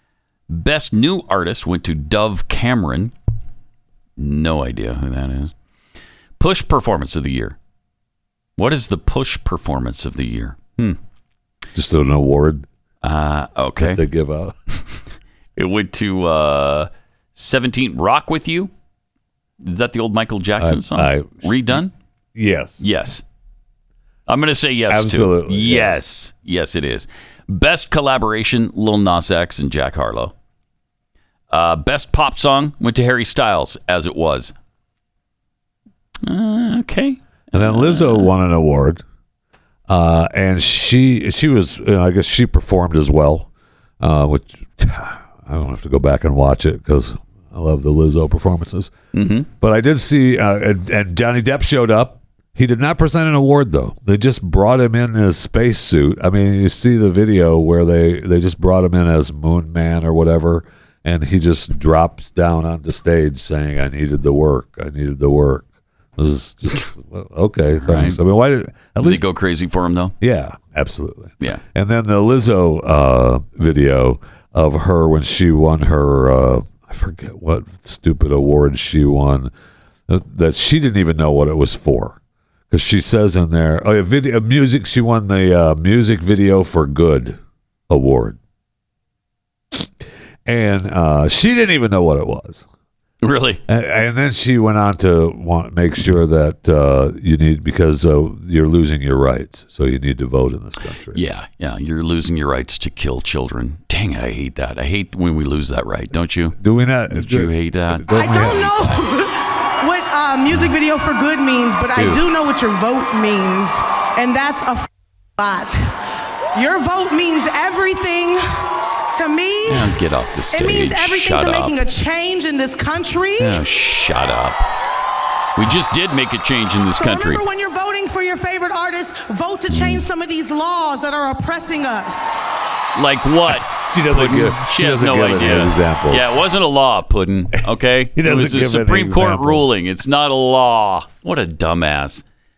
Best New Artist went to Dove Cameron. No idea who that is. Push Performance of the Year. What is the Push Performance of the Year? Hmm. Just an award Uh, okay. that they give out. It went to uh, 17 Rock with You. Is that the old Michael Jackson I- song? I- Redone? Yes. Yes. I'm going to say yes to. Absolutely, yeah. Yes. Yes, it is. Best collaboration Lil Nas X and Jack Harlow. Uh, best pop song went to Harry Styles, as it was. Uh, okay. And then Lizzo won an award, uh, and she she was you know, I guess she performed as well, uh, which I don't have to go back and watch it because I love the Lizzo performances. Mm-hmm. But I did see, uh, and, and Johnny Depp showed up. He did not present an award though. They just brought him in his spacesuit. I mean, you see the video where they they just brought him in as Moon Man or whatever, and he just drops down onto stage saying, "I needed the work. I needed the work." This is just well, okay. Thanks. I mean, why did at Did they least? go crazy for him, though? yeah, absolutely. Yeah. And then the Lizzo uh, video of her when she won her uh, I forget what stupid award she won uh, that she didn't even know what it was for because she says in there oh, a video music she won the uh, music video for good award and uh, she didn't even know what it was Really? and, and then she went on to want make sure that uh, you need because uh, you're losing your rights, so you need to vote in this country. Yeah, yeah. You're losing your rights to kill children. Dang it, I hate that. I hate when we lose that right, don't you? Do we not? Don't you hate that? don't we have- know what uh, music video for good means, but I do know what your vote means, and that's a f- lot. Your vote means everything to me. Now get off the stage. It means everything Shut to up. making a change in this country. Oh, shut up. We just did make a change in this So country. Mm. Remember when you're voting for your favorite artist, vote to change some of these laws that are oppressing us. Like what? She doesn't Puddin'? give- she She, has doesn't no give any idea. examples. Yeah, it wasn't a law, Puddin. Okay, He it was doesn't a give any Supreme Court example. ruling. It's not a law. What a dumbass!